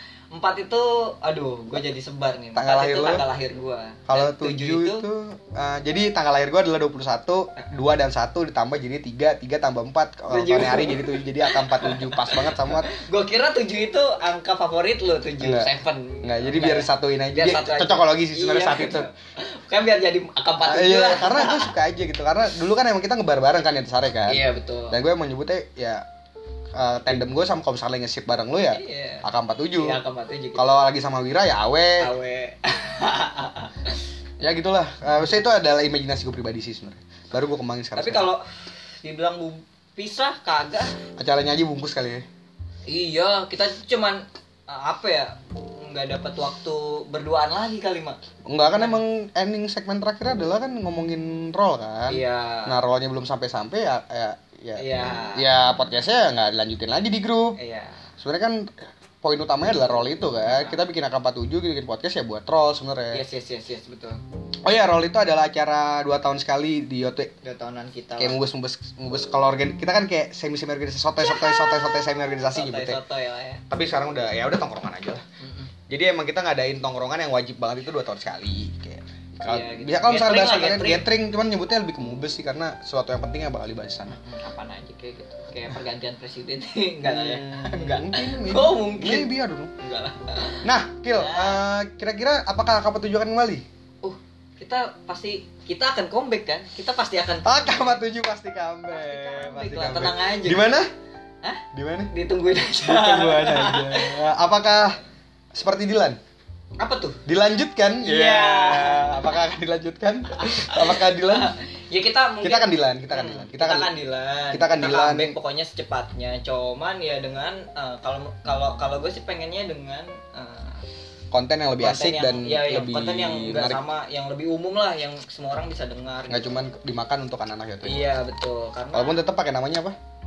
Empat itu aduh, gue jadi sebar nih. Empat Tanggal lahir itu lu? tanggal lahir gue. Kalau 7 itu, eh, jadi tanggal lahir gua adalah 21, 2 dan 1 ditambah jadi 3, 3 tambah 4. Kalau Tujuh. hari hari jadi 7, jadi angka 47 pas banget sama gue kira tujuh itu angka favorit lo tujuh Enggak. seven. Enggak, jadi biar disatuin aja. ya? Biar Dia satu aja. cocokologi sih sebenarnya Iya, saat itu. Kan biar jadi AK47 Ah, iya, lah. karena gue suka aja gitu. Karena dulu kan emang kita ngebar bareng kan ya Sare kan. Iya betul. Dan gue emang nyebutnya ya eh, tandem gue sama kalau misalnya nge-shift bareng lu ya Iya. AK47 Iya, keempat tujuh. kalau lagi sama Wira ya awe awe. ya gitulah Eh, saya itu adalah imajinasi gue pribadi sih sebenarnya baru gue kembangin sekarang Tapi kalau dibilang bu pisah kagak. acaranya aja bungkus kali ya Iya, kita cuman eh, apa ya? nggak dapat waktu berduaan lagi kali, Mak. Enggak kan emang ending segmen terakhir adalah kan ngomongin roll kan Iya. nah rollnya belum sampai-sampai ya ya ya, Iya. ya podcastnya nggak dilanjutin lagi di grup Iya. sebenarnya kan poin utamanya adalah roll itu kan kita bikin AK47 kita bikin podcast ya buat roll sebenarnya Yes, yes, yes, yes, betul. oh ya roll itu adalah acara dua tahun sekali di YOT Udah tahunan kita. kayak mubes mubes mubes kalau organ kita kan kayak semi semi organisasi sotoy sotoy sotoy sotoy semi organisasi gitu ya. Soto ya lah ya. tapi sekarang udah ya udah tongkrongan aja lah Mm-mm. jadi emang kita ngadain tongkrongan yang wajib banget itu dua tahun sekali kayak kalau Iya, gitu. bisa kalau misalnya Gathering bahasa lah, kalian gathering. gathering cuman nyebutnya lebih ke mubes sih karena sesuatu yang penting yang bakal dibahas di sana Mm, Apaan aja kayak gitu. Kayak pergantian presiden enggak lah ya. Hmm. Enggak. mungkin maybe. Oh, mungkin. maybe I don't know. Enggak lah. nah Kil Ya. eh, kira-kira apakah KP7 akan kembali Uh, kita pasti kita akan comeback kan? Kita pasti akan Ah, kamar tujuh pasti kambe. Pasti comeback lah, tenang aja. Di mana? Hah? Di mana? Ditungguin aja. Tunggu aja. Apakah seperti Dilan? Apa tuh? Dilanjutkan? Iya. Apakah akan dilanjutkan? Apakah Dilan? Ya kita mungkin Kita akan Dilan, kita akan Hmm, Dilan. Kita, akan dilan. kita akan dilan. comeback pokoknya secepatnya. Cuman ya dengan eh, kalau kalau kalau gue sih pengennya dengan eh, konten yang lebih konten asik yang- dan ya, yang lebih konten yang nggak menarik. sama, yang lebih umum lah, yang semua orang bisa dengar. gitu. Nggak cuman dimakan untuk anak-anak gitu. Iya betul karena Walaupun tetap pakai namanya apa?